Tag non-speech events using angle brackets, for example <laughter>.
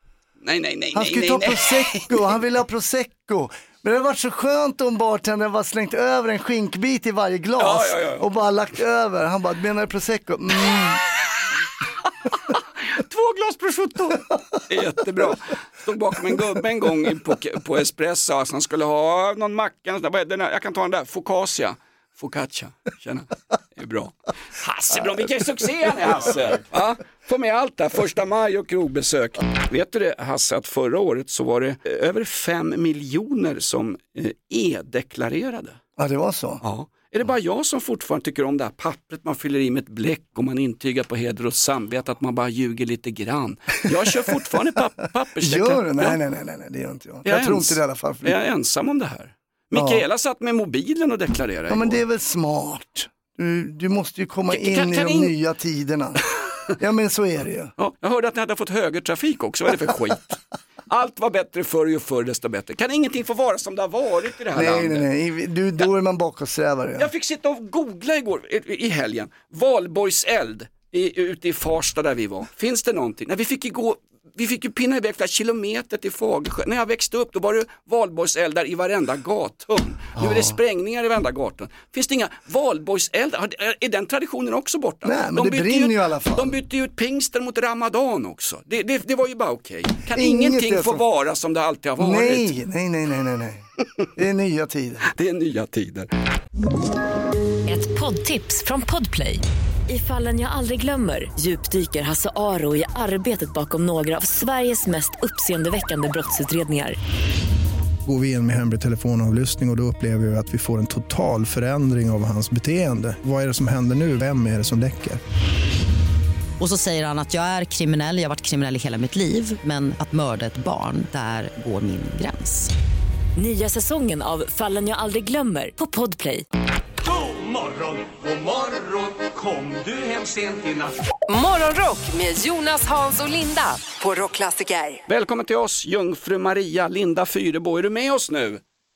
Nej, nej, nej, Han nej, skulle nej, ta nej. prosecco, han ville ha prosecco. Men det har varit så skönt om bartendern var slängt över en skinkbit i varje glas Ja, ja, ja. och bara lagt över. Han bara, menar du prosecco? Mm. <laughs> Två glas prosciutto! Jättebra. Stod bakom en gubbe en gång på, på espresso, alltså han skulle ha någon macka, jag kan ta den där, focaccia. Focaccia, tjena. Det är bra. Hasselblom, vilken succé han är Hasse! Ja, få med allt där, första maj och krogbesök. Vet du det Hasse, att förra året så var det eh, över fem miljoner som eh, e-deklarerade. Ja, det var så. Ja. Är det bara jag som fortfarande tycker om det här pappret man fyller i med ett bläck och man intygar på heder och samvete att man bara ljuger lite grann? Jag kör fortfarande papp pappersdeklaration. Gör du? Nej, nej, nej, nej, nej, det gör inte jag. Jag Jag, är tror ens- inte det i alla fall. Är jag ensam om det här? Mikaela satt med mobilen och deklarerade Ja, men igår. det är väl smart. Du, du måste ju komma Kan- in kan- i kan de ing- nya tiderna. Ja, men så är det ju. Ja, jag hörde att ni hade fått högertrafik också, vad är det för skit? Allt var bättre förr, ju förr desto bättre. Kan ingenting få vara som det har varit i det här Nej, landet? nej, nej. Du, då är man bakåtsträvare. Jag fick sitta och googla igår, i, i helgen, Valborgs eld i, ute i Farsta där vi var. Finns det någonting? Nej, vi fick gå vi fick ju pinna iväg flera kilometer till Fagersjö. När jag växte upp då var det valborgseldar i varenda gathörn. Nu är det sprängningar i varenda gathörn. Finns det inga valborgseldar? Är, den traditionen också borta? Nej, men det bytte brinner ut, ju i alla fall. De bytte ju ut pingsten mot ramadan också. Det, det, det var ju bara okej. Kan Inget ingenting få så- vara som det alltid har varit? Nej, nej, nej, nej, nej, nej. Det är nya tider. <laughs> Det är nya tider. Ett poddtips från Podplay. I fallen jag aldrig glömmer djupdyker Hasse Aro i arbetet bakom några av Sveriges mest uppseendeväckande brottsutredningar. Går vi in med hemlig telefonavlyssning och, och då upplever vi att vi får en total förändring av hans beteende. Vad är det som händer nu? Vem är det som läcker? Och så säger han att jag är kriminell, jag har varit kriminell i hela mitt liv men att mörda ett barn, där går min gräns. Nya säsongen av Fallen jag aldrig glömmer på Podplay. God morgon, god morgon, kom du hem sent i natt? Morgonrock med Jonas, Hans och Linda på Rockklassiker. Välkommen till oss, jungfru Maria, Linda Fyrebo. Är du med oss nu?